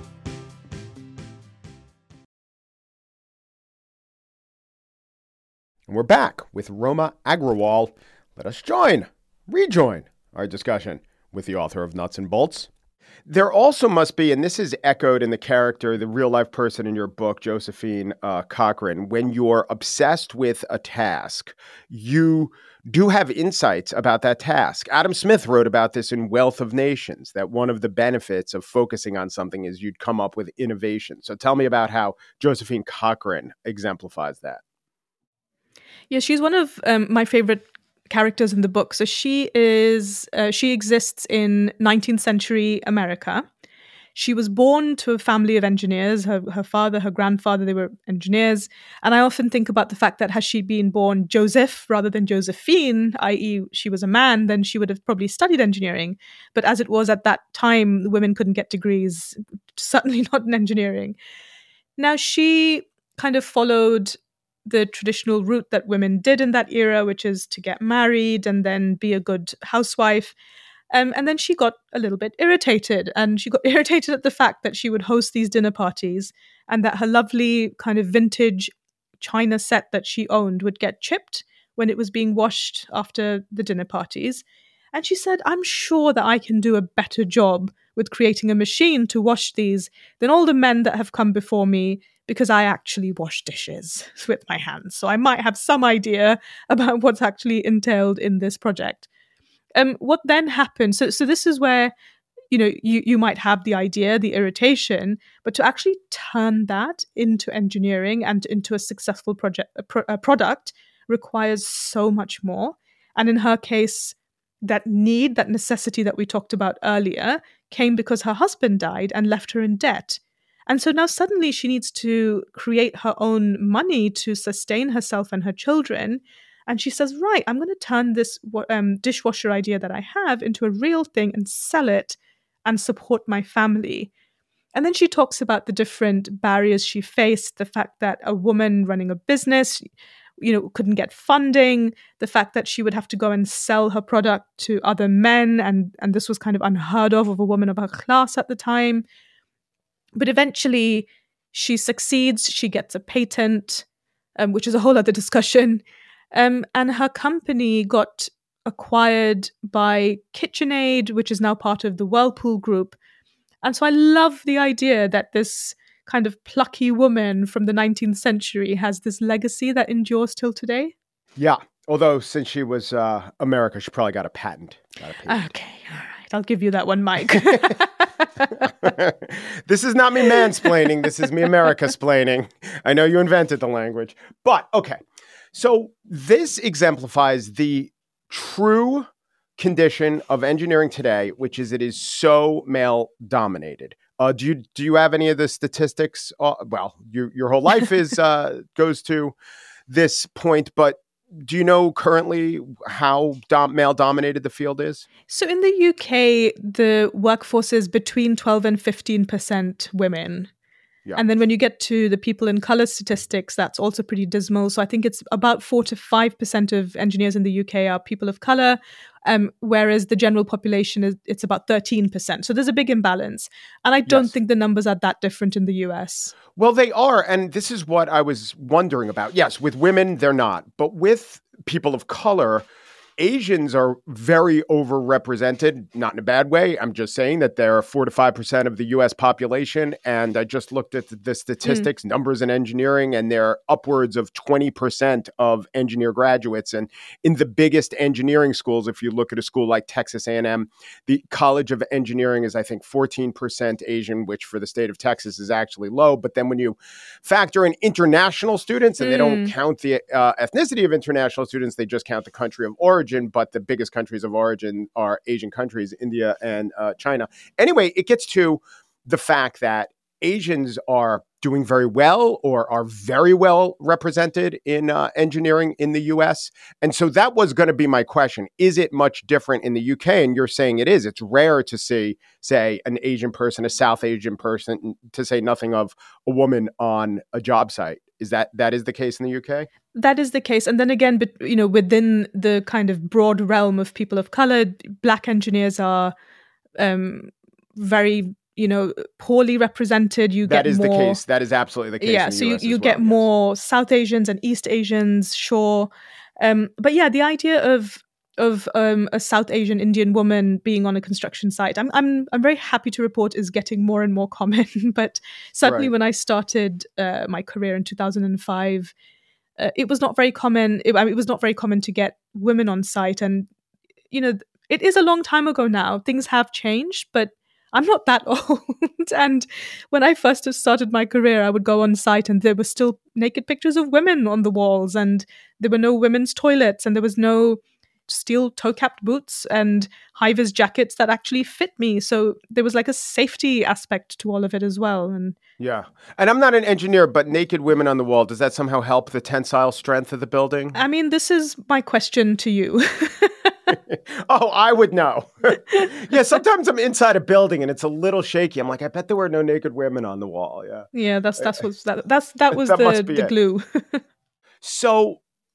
And we're back with roma agrawal. Let us join rejoin our discussion with the author of Nuts and Bolts. There also must be, and this is echoed in the character, the real life person in your book, Josephine uh, Cochran, when you're obsessed with a task, you do have insights about that task. Adam Smith wrote about this in Wealth of Nations, that one of the benefits of focusing on something is you'd come up with innovation. So tell me about how Josephine Cochran exemplifies that. Yeah, she's one of um, my favorite characters in the book. So she is uh, she exists in 19th century America. she was born to a family of engineers. Her, her father, her grandfather, they were engineers. And I often think about the fact that had she been born Joseph rather than Josephine, i.e., she was a man, then she would have probably studied engineering. But as it was at that time, women couldn't get degrees, certainly not in engineering. Now, she kind of followed the traditional route that women did in that era, which is to get married and then be a good housewife. Um, and then she got a little bit irritated, and she got irritated at the fact that she would host these dinner parties and that her lovely kind of vintage china set that she owned would get chipped when it was being washed after the dinner parties. And she said, I'm sure that I can do a better job with creating a machine to wash these than all the men that have come before me because I actually wash dishes with my hands. So I might have some idea about what's actually entailed in this project. Um, what then happened? So, so this is where you know you you might have the idea, the irritation, but to actually turn that into engineering and into a successful project a, pro- a product requires so much more. And in her case, that need, that necessity that we talked about earlier, came because her husband died and left her in debt. And so now suddenly she needs to create her own money to sustain herself and her children. And she says, Right, I'm going to turn this um, dishwasher idea that I have into a real thing and sell it and support my family. And then she talks about the different barriers she faced the fact that a woman running a business, you know, couldn't get funding, the fact that she would have to go and sell her product to other men. And, and this was kind of unheard of of a woman of her class at the time. But eventually she succeeds, she gets a patent, um, which is a whole other discussion. Um, and her company got acquired by KitchenAid, which is now part of the Whirlpool Group. And so I love the idea that this kind of plucky woman from the 19th century has this legacy that endures till today. Yeah. Although, since she was uh, America, she probably got a patent. Got a patent. Okay. All right. I'll give you that one, Mike. this is not me mansplaining. This is me America splaining. I know you invented the language. But okay. So this exemplifies the true condition of engineering today, which is it is so male dominated. Uh, do you do you have any of the statistics? Uh, well, your your whole life is uh, goes to this point, but do you know currently how dom- male dominated the field is? So in the UK, the workforce is between 12 and 15% women. Yeah. And then when you get to the people in color statistics, that's also pretty dismal. So I think it's about four to five percent of engineers in the UK are people of color, um, whereas the general population is it's about thirteen percent. So there's a big imbalance, and I don't yes. think the numbers are that different in the US. Well, they are, and this is what I was wondering about. Yes, with women they're not, but with people of color Asians are very overrepresented, not in a bad way. I'm just saying that they're four to five percent of the U.S. population, and I just looked at the statistics, mm. numbers in engineering, and they're upwards of twenty percent of engineer graduates. And in the biggest engineering schools, if you look at a school like Texas A&M, the College of Engineering is I think fourteen percent Asian, which for the state of Texas is actually low. But then when you factor in international students, and mm. they don't mm. count the uh, ethnicity of international students, they just count the country of origin origin, but the biggest countries of origin are Asian countries, India and uh, China. Anyway, it gets to the fact that Asians are doing very well or are very well represented in uh, engineering in the US. And so that was going to be my question. Is it much different in the UK? And you're saying it is. It's rare to see, say, an Asian person, a South Asian person, to say nothing of a woman on a job site. Is that that is the case in the UK? That is the case, and then again, but you know, within the kind of broad realm of people of color, black engineers are um, very you know poorly represented. You that get is more, the case. That is absolutely the case yeah so you, you get more south asians and east asians sure. Um, but yeah the idea of of um, a South Asian Indian woman being on a construction site. I'm I'm I'm very happy to report is getting more and more common. but certainly right. when I started uh, my career in 2005, uh, it was not very common. It, I mean, it was not very common to get women on site, and you know it is a long time ago now. Things have changed, but I'm not that old. and when I first started my career, I would go on site and there were still naked pictures of women on the walls, and there were no women's toilets, and there was no steel toe capped boots and high vis jackets that actually fit me. So there was like a safety aspect to all of it as well. And yeah. And I'm not an engineer, but naked women on the wall, does that somehow help the tensile strength of the building? I mean, this is my question to you. oh, I would know. yeah, sometimes I'm inside a building and it's a little shaky. I'm like, I bet there were no naked women on the wall. Yeah. Yeah, that's that's what that, that's that was that the the glue. so